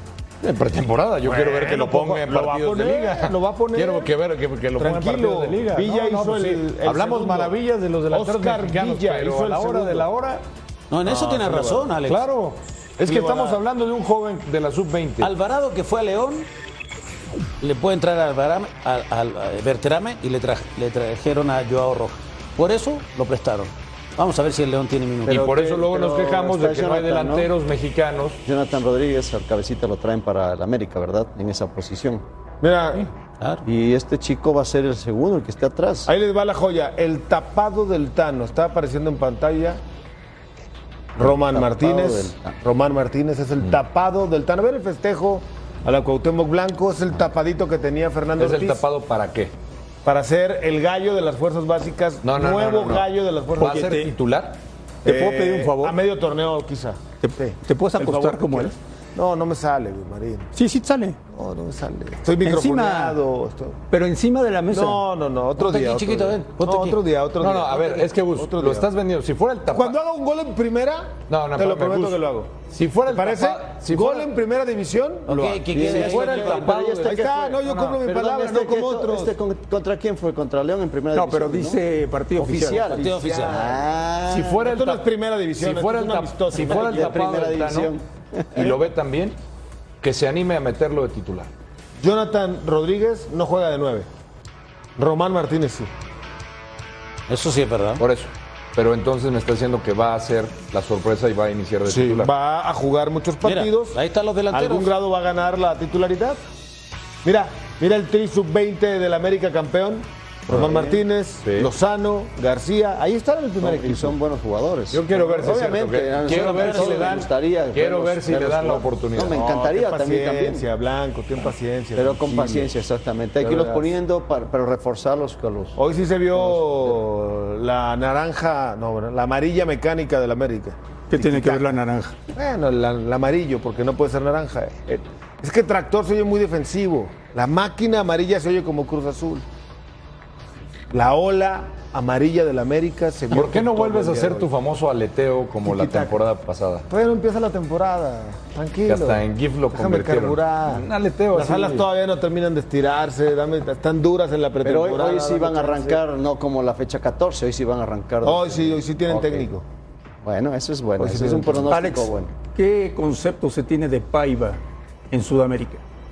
En pretemporada, yo quiero ver que lo poco- ponga en lo va a partidos de poner, liga. lo va a poner. Quiero que ver que, que lo ponga en Tranquilo, partidos de liga. Villa hizo pues el- sí. el Hablamos segundo. maravillas de los delanteros Oscar mexicanos, Villa pero hizo a la el hora de segundo. la hora, No, en Ah, eso tiene pero- razón, Alex. claro. Es Sí que lo va a estamos dar. hablando de un joven de la sub-20. Alvarado que fue a León, le puede entrar a, Alvarame- a- a- a Berterame y le, tra- le trajeron a Joao Rojas. Por eso lo prestaron. Vamos a ver si el León tiene minutos. y por que- eso luego pero nos quejamos de que está no hay Jonathan, ¿no? delanteros mexicanos. Jonathan Rodríguez al cabecita lo traen para el América, ¿verdad? En esa posición. Mira, Claro. Y este chico va a ser el segundo, el que esté atrás. ahí les va la joya. El tapado del Tano está apareciendo en pantalla. Román tapado Martínez. del Tano. Mm. Román Martínez es el tapado del Tano. Ver el festejo a la Cuauhtémoc Blanco. Es el tapadito que tenía Fernando ¿Es el Ortiz tapado para qué? para ser el gallo de las fuerzas básicas. No, no, no, nuevo no, no. gallo de las fuerzas Eh, ¿Va a ser titular? ¿Te puedo pedir un favor? A medio torneo, quizá. ¿Te, Sí. te puedes El favor acostar que como él? quieras. No, no me sale, güey, Marín. Sí, sí, sale. No, no me sale. Estoy Encima- microfoneado. estoy- Pero encima de la mesa. No, no, no. Otro Ponte día. aquí, otro chiquito, día. ven, ponte No, aquí. otro día, otro No, día. no, a otro ver, día, es que Gus, otro lo día. estás vendiendo. Si fuera el tapado. Cuando haga un gol en primera, No, no, te lo espérame, prometo Gus. que lo hago. Si fuera el ¿Te parece? tapado- si gol fuera- en primera división, lo hago. Ok, que quede ahí. fuera el Pero tapado ya del- Ahí ¿qué está, fue? no, yo cumplo mi Perdón, palabra, este no que como to- otros. este con- ¿Contra quién fue? ¿Contra León en primera No, pero división? dice partido Oficial. oficial. Partido oficial. Ah. Si fuera el Esto no es tap- primera división, si esto fuera es el, un tap- amistoso. si fuera el De tapado primera del Tano, división. y lo ve también, que se anime a meterlo de titular. Jonathan Rodríguez no juega de nueve. Román Martínez sí. Eso sí es verdad. Por eso. Pero entonces me está diciendo que va a ser la sorpresa y va a iniciar de titular. Va a jugar muchos Mira, partidos. ahí están los delanteros. ¿Algún grado va a ganar la titularidad? Mira, mira el tri sub-20 del América campeón. Román Martínez, Sí. Lozano, García. Ahí están en el primer Y equipo. son buenos jugadores. Yo quiero ver si es cierto, Obviamente, que- a nosotros quiero ver a si todos le nos dan- gustaría quiero verlos- ver si le verlos dan la jugar. oportunidad. No, me No, encantaría Ten también, también. paciencia, Blanco, ten paciencia. Pero con tranquilo. paciencia, exactamente. Hay que irlos verdad. poniendo para, para reforzarlos con los. Hoy sí se vio la naranja, no, bueno, la amarilla mecánica del América. ¿Qué tiene que ver la naranja? Bueno, la- el amarillo, porque no puede ser naranja. Eh, Es que tractor se oye muy defensivo. La máquina amarilla se oye como Cruz Azul. La ola amarilla del América se vio ¿Por qué con no todo vuelves el a día hacer de tu hoy. famoso aleteo como la Tiki-taka. temporada pasada? Todavía no empieza la temporada. Tranquilo. Que hasta en GIF lo Déjame convirtieron. carburar. Un aleteo Las así. alas todavía no terminan de estirarse. dame- están duras en la Pero hoy, pretemporada. hoy sí dame van a chance. arrancar, no como la fecha 14, hoy sí van a arrancar. Hoy sí, hoy sí tienen Ok. técnico. Bueno, eso es bueno. Hoy sí eso es tienen un pronóstico Alex, bueno. ¿qué concepto se tiene de Paiva en Sudamérica?